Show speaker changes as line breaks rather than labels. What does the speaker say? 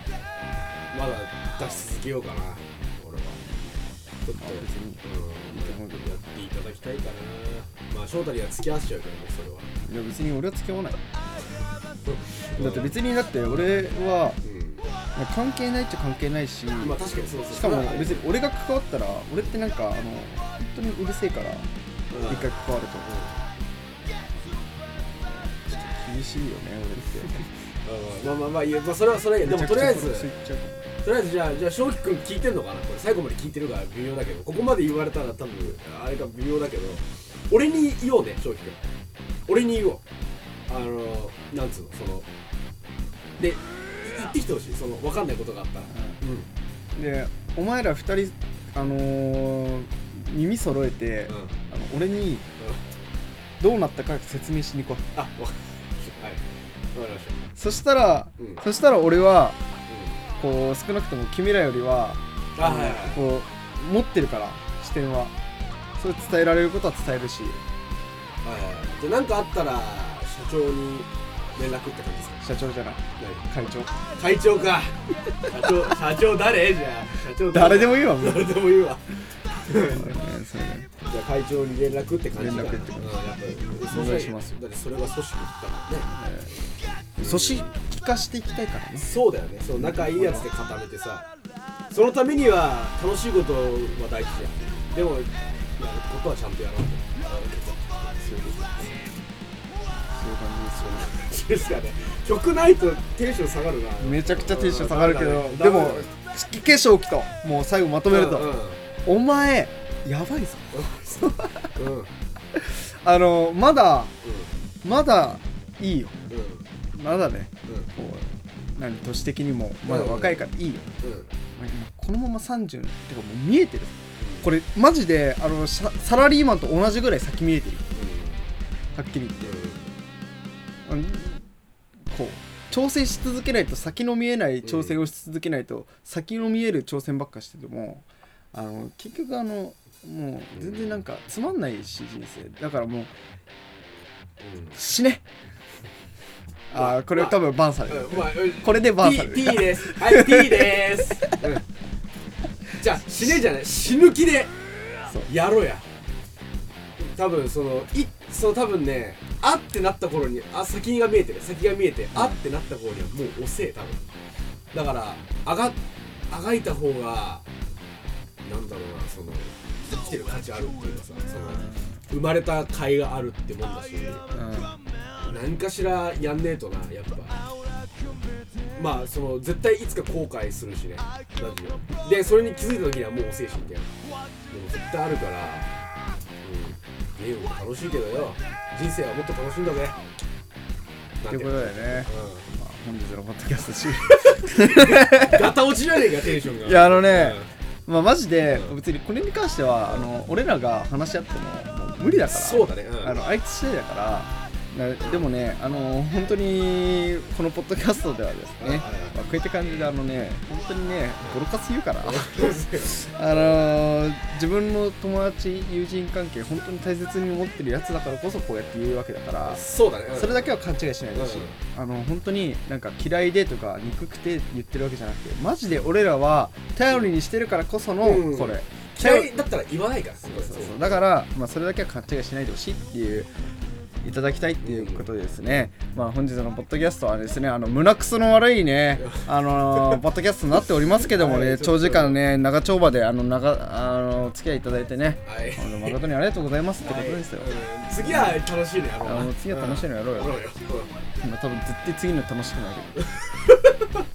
まだ出し続けようかな俺はちょっと
あ別に
うん
いいと思うけど
やっていただきたいかなまあ翔太には付き合わせちゃうけどねそれはい
や別に俺は付き合わないだって別にだって俺は
う
まあ関係ないっちゃ関係ないし
んまあ確かにそうそう
しかも
それは
別に俺が関わったら俺ってなんかあの本当にうるせえから
うん
一回関わるとちょっと厳しいよね俺って
うんまあまあまあいや、まあ、それはそれはいいでもとりあえず
めちゃくちゃ
とりあえずじゃあじゃあ翔輝君聞いてるのかなこれ最後まで聞いてるから微妙だけどここまで言われたら多分あれが微妙だけど俺に言おうね翔輝君俺に言おうあのなんつうのそのでいってきてほしいその分かんないことがあったらうん
でお前ら二人あのー耳揃えて、
うん
あの俺にどうなったか説明しに行こう
あわかりましたはいわかりました
そしたら、
うん
そしたら俺は
う
こう少なくとも君らよりは
んあはいはい
こう持ってるから視点はそれ伝えられることは伝えるし
はいはいじゃあ何かあったら社長に連絡って感じですか
社長じゃない会 長
会長か社長社長誰じゃあ社長
誰でもいいわもう
誰でもいいわ
それね
じゃあ会長に連絡って感じかな
連絡って感じ
うんやっぱ
お願いします
だってそれは組織だからね
組織化していきたいからね
そうだよねそう仲いいやつで固めてさそのためには楽しいことは大事じゃんでもやることはちゃんとやろう
そういう感
と
じですよね
ですかね曲ないとテンション下がるな
めちゃくちゃテンション下がるけ
う
ど
ん
で
ダメだ
も
ね
月化粧着ともう最後まとめる
うん
とお前やばいぞ
うんうん
あのまだまだいいよ
うんうん
まだね
うん
こう何年的にもまだ若いからいいよ
うん
お前今このまま30ってかもう見えてるこれマジであのササラリーマンと同じぐらい先見えてるよはっきり言ってあのこう挑戦し続けないと先の見えない挑戦をし続けないと、先の見える挑戦ばっかしててもあの結局あのもう全然なんかつまんないし人生だからもう死ねあーこれ多分バンされる
うんまあ
これでバンされ
P,
る
P ですはい P です、うんじゃあ死ねじゃない死ぬ気で
そう
やろうや多分そのいその多分ねあってなった頃にあ先が見えてる先が見えてあってなった頃にはもう遅え多分だからあがあがいた方がなんだろうなその生きてる価値あるっていうかさその生まれた甲斐があるってもんだし、
うん
何かしらやんねえとなやっぱまあその絶対いつか後悔するしねラジオでそれに気づいた時にはもう遅いしみたいなでも絶対あるからうんゲームも楽しいけどよ人生はもっと楽しんだぜな
という
んて
ことでね、まあ、本日のポッドキャスト終了
うんガタ落ちじゃねえかテンションが
いやあのね、まあマジで別にこれに関してはあの俺らが話し合ってももう無理だ
うん
から
そうだねうん
あのあいつ次第だからなでもねあの本当にこのポッドキャストではです
はいはい
ね、まあ、こういった感じであのね本当にねボロカス言うから
う
あのー自分の友達友人関係本当に大切に思ってるやつだからこそこうやって言うわけだから
んそうだねうん
それだけは勘違いしないでほしい、あの本当になんか嫌いでとか憎くて言ってるわけじゃなくてマジで俺らは頼りにしてるからこその
うん
これ、
嫌いだったら言わないから
そ
そ
うそうそうだから、まあ、それだけは勘違いしないでほしいっていういただきたいっていうことでですね、まあ本日のポッドキャストはですねあの胸くその悪いね あのーポッドキャストになっておりますけども
は
ね
いちょっと
長時間ね長丁場であの長あのお付き合いいただいてね
はい
あの誠にありがとうございますってことですよ、
うん次は楽しいのやろうな
あの次は楽しいのやろうよ
んやろうようん
まあ多分絶対次の楽しくなる